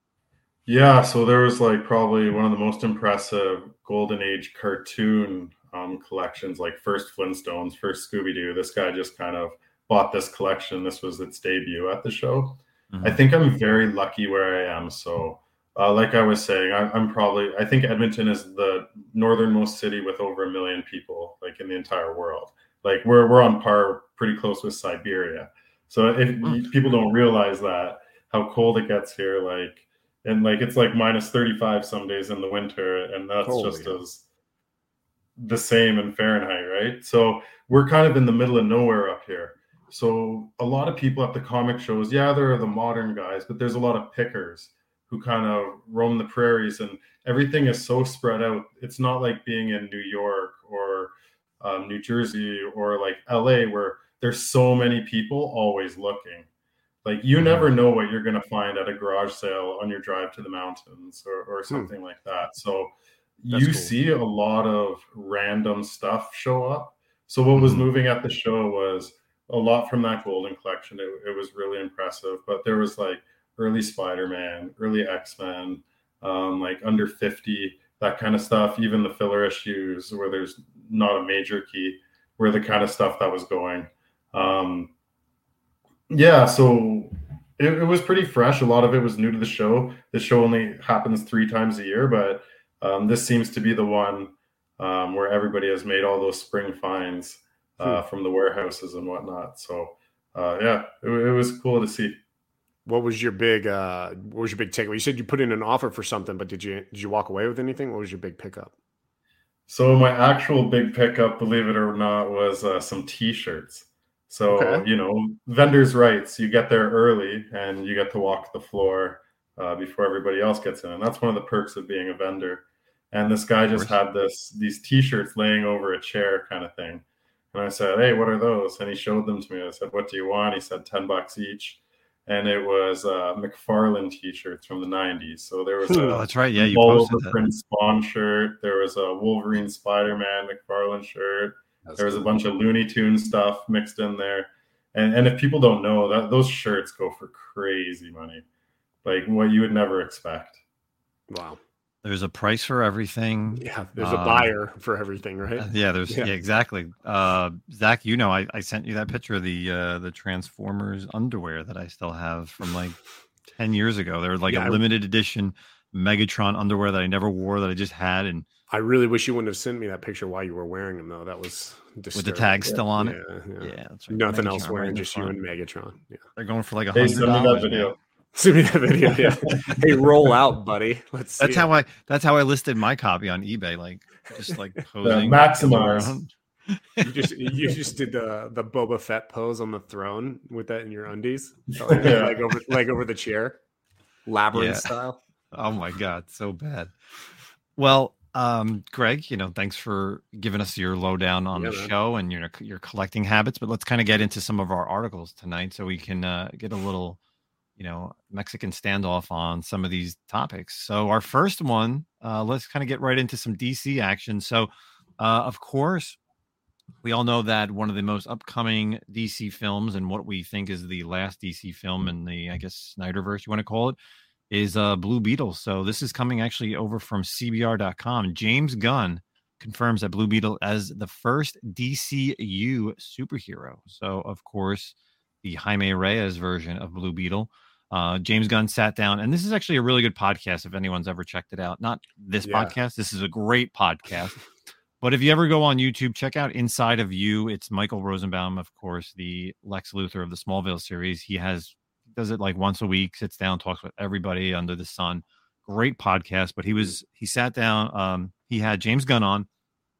Yeah, so there was like probably one of the most impressive golden age cartoon um, collections, like first Flintstones, first Scooby Doo. This guy just kind of bought this collection. This was its debut at the show. Mm-hmm. I think I'm very lucky where I am. So, uh, like I was saying, I, I'm probably, I think Edmonton is the northernmost city with over a million people, like in the entire world. Like we're, we're on par pretty close with Siberia. So if mm-hmm. people don't realize that, how cold it gets here, like, and like it's like minus 35 some days in the winter, and that's Holy just as the same in Fahrenheit, right? So we're kind of in the middle of nowhere up here. So a lot of people at the comic shows, yeah, there are the modern guys, but there's a lot of pickers who kind of roam the prairies, and everything is so spread out. It's not like being in New York or um, New Jersey or like LA where there's so many people always looking. Like you never know what you're going to find at a garage sale on your drive to the mountains or, or hmm. something hmm. like that. So That's you cool. see a lot of random stuff show up. So what was mm-hmm. moving at the show was a lot from that golden collection. It, it was really impressive. But there was like early Spider-Man, early X-Men, um, like under 50, that kind of stuff. Even the filler issues where there's not a major key, were the kind of stuff that was going. Um, yeah, so it, it, was pretty fresh. A lot of it was new to the show. The show only happens three times a year, but um, this seems to be the one um, where everybody has made all those spring finds uh, hmm. from the warehouses and whatnot. So uh, yeah, it, it, was cool to see. What was your big uh, What was your big takeaway? You said you put in an offer for something, but did you did you walk away with anything? What was your big pickup? So my actual big pickup, believe it or not, was uh, some T-shirts. So, okay. you know, vendors' rights, you get there early and you get to walk the floor uh, before everybody else gets in. And that's one of the perks of being a vendor. And this guy just had this these t-shirts laying over a chair kind of thing. And I said, Hey, what are those? And he showed them to me. I said, What do you want? He said 10 bucks each. And it was uh, McFarlane t-shirts from the 90s. So there was a oh, that's right. Yeah, you posted that. print Spawn shirt. There was a Wolverine Spider-Man McFarlane shirt there was cool. a bunch of Looney Tune stuff mixed in there. And and if people don't know that those shirts go for crazy money. Like what you would never expect. Wow. There's a price for everything. Yeah, there's a um, buyer for everything, right? Yeah, there's yeah, yeah exactly. Uh, Zach, you know, I, I sent you that picture of the uh, the Transformers underwear that I still have from like ten years ago. They're like yeah, a limited edition Megatron underwear that I never wore that I just had, and I really wish you wouldn't have sent me that picture while you were wearing them, though. That was disturbing. with the tag still yeah. on it. Yeah, yeah. yeah right. nothing Megatron else wearing, just you and Megatron. Yeah, they're going for like a hundred dollars. video. Send me that video. Yeah, hey, roll out, buddy. Let's. That's how I. That's how I listed my copy on eBay. Like just like posing. maximize. you just you just did the the Boba Fett pose on the throne with that in your undies, like, yeah. like over like over the chair, labyrinth style. Oh my god, so bad. Well, um, Greg, you know, thanks for giving us your lowdown on yeah, the man. show and your your collecting habits. But let's kind of get into some of our articles tonight, so we can uh, get a little, you know, Mexican standoff on some of these topics. So our first one, uh, let's kind of get right into some DC action. So, uh, of course, we all know that one of the most upcoming DC films and what we think is the last DC film in the, I guess, Snyderverse, you want to call it, is uh, Blue Beetle. So this is coming actually over from CBR.com. James Gunn confirms that Blue Beetle as the first DCU superhero. So of course, the Jaime Reyes version of Blue Beetle. Uh, James Gunn sat down, and this is actually a really good podcast if anyone's ever checked it out. Not this yeah. podcast. This is a great podcast. But if you ever go on YouTube, check out Inside of You. It's Michael Rosenbaum, of course, the Lex Luthor of the Smallville series. He has does it like once a week, sits down, talks with everybody under the sun. Great podcast. But he was he sat down. Um, he had James Gunn on.